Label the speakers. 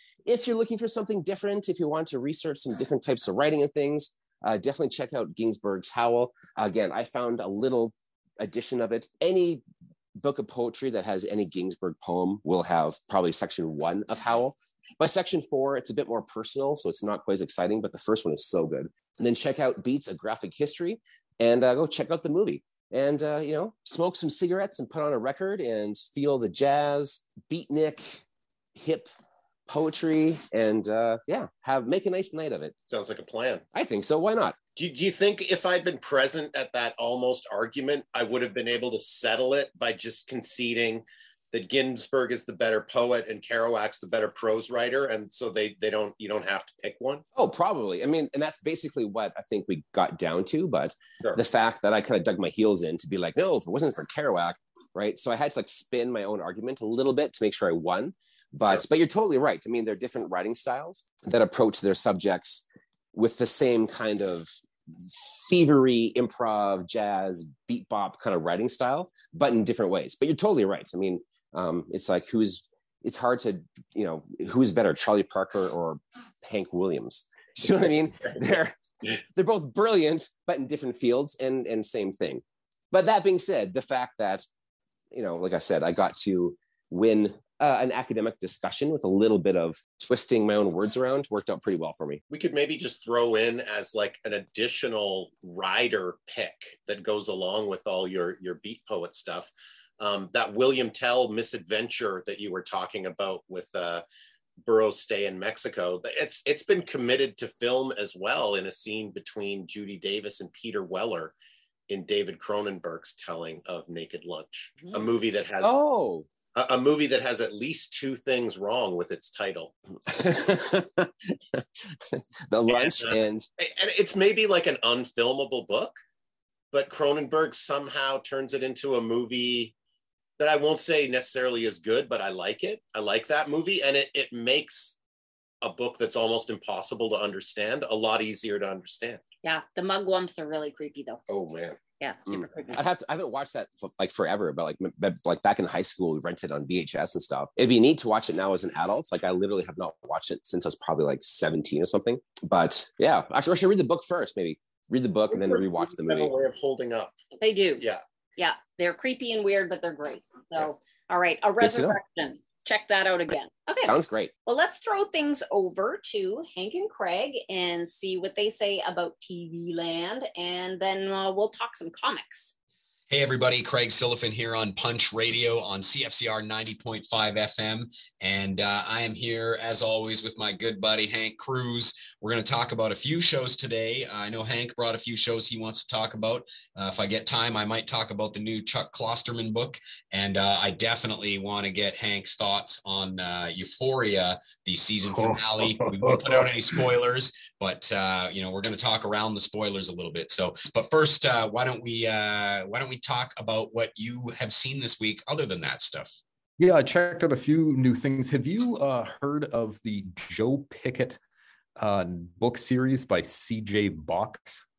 Speaker 1: if you're looking for something different, if you want to research some different types of writing and things, uh, definitely check out Ginsberg's Howl. Again, I found a little edition of it. Any book of poetry that has any Ginsberg poem will have probably section one of Howl. By section four, it's a bit more personal, so it's not quite as exciting, but the first one is so good. And then check out Beats, a graphic history, and uh, go check out the movie. And, uh, you know, smoke some cigarettes and put on a record and feel the jazz, beatnik, hip poetry and uh, yeah, have make a nice night of it.
Speaker 2: Sounds like a plan.
Speaker 1: I think so. Why not?
Speaker 2: Do, do you think if I'd been present at that almost argument, I would have been able to settle it by just conceding that Ginsberg is the better poet and Kerouac's the better prose writer, and so they they don't you don't have to pick one.
Speaker 1: Oh, probably. I mean, and that's basically what I think we got down to. But sure. the fact that I kind of dug my heels in to be like, no, if it wasn't for Kerouac, right? So I had to like spin my own argument a little bit to make sure I won. But but you're totally right. I mean, they're different writing styles that approach their subjects with the same kind of fevery improv, jazz, beat bop kind of writing style, but in different ways. But you're totally right. I mean, um, it's like who's it's hard to you know who's better, Charlie Parker or Hank Williams. Do you know what I mean? They're they're both brilliant, but in different fields, and and same thing. But that being said, the fact that you know, like I said, I got to win uh, an academic discussion with a little bit of twisting my own words around worked out pretty well for me.
Speaker 2: We could maybe just throw in as like an additional rider pick that goes along with all your your beat poet stuff. Um, that William Tell misadventure that you were talking about with uh, Burroughs' stay in Mexico. It's it's been committed to film as well in a scene between Judy Davis and Peter Weller in David Cronenberg's telling of Naked Lunch, a movie that has
Speaker 1: oh
Speaker 2: a, a movie that has at least two things wrong with its title
Speaker 1: the lunch and, uh, and
Speaker 2: and it's maybe like an unfilmable book but cronenberg somehow turns it into a movie that i won't say necessarily is good but i like it i like that movie and it, it makes a book that's almost impossible to understand a lot easier to understand
Speaker 3: yeah the mugwumps are really creepy though
Speaker 2: oh man
Speaker 3: yeah, super mm.
Speaker 1: creepy. I have to. I haven't watched that for, like forever, but like like back in high school, we rented on VHS and stuff. It'd be neat to watch it now as an adult. Like I literally have not watched it since I was probably like seventeen or something. But yeah, actually, I should read the book first. Maybe read the book and then rewatch the movie.
Speaker 2: way of holding up.
Speaker 3: They do.
Speaker 2: Yeah.
Speaker 3: Yeah, they're creepy and weird, but they're great. So, yeah. all right, a resurrection check that out again. Okay.
Speaker 1: Sounds great.
Speaker 3: Well, let's throw things over to Hank and Craig and see what they say about TV land. And then uh, we'll talk some comics.
Speaker 4: Hey, everybody. Craig Silliphant here on Punch Radio on CFCR 90.5 FM. And uh, I am here, as always, with my good buddy, Hank Cruz. We're going to talk about a few shows today. Uh, I know Hank brought a few shows he wants to talk about. Uh, if I get time, I might talk about the new Chuck Klosterman book. And uh, I definitely want to get Hank's thoughts on uh, Euphoria, the season finale. we won't put out any spoilers, but, uh, you know, we're going to talk around the spoilers a little bit. So, but first, why don't we, why don't we talk about what you have seen this week other than that stuff?
Speaker 5: Yeah, I checked out a few new things. Have you uh, heard of the Joe Pickett uh, book series by C.J. Box?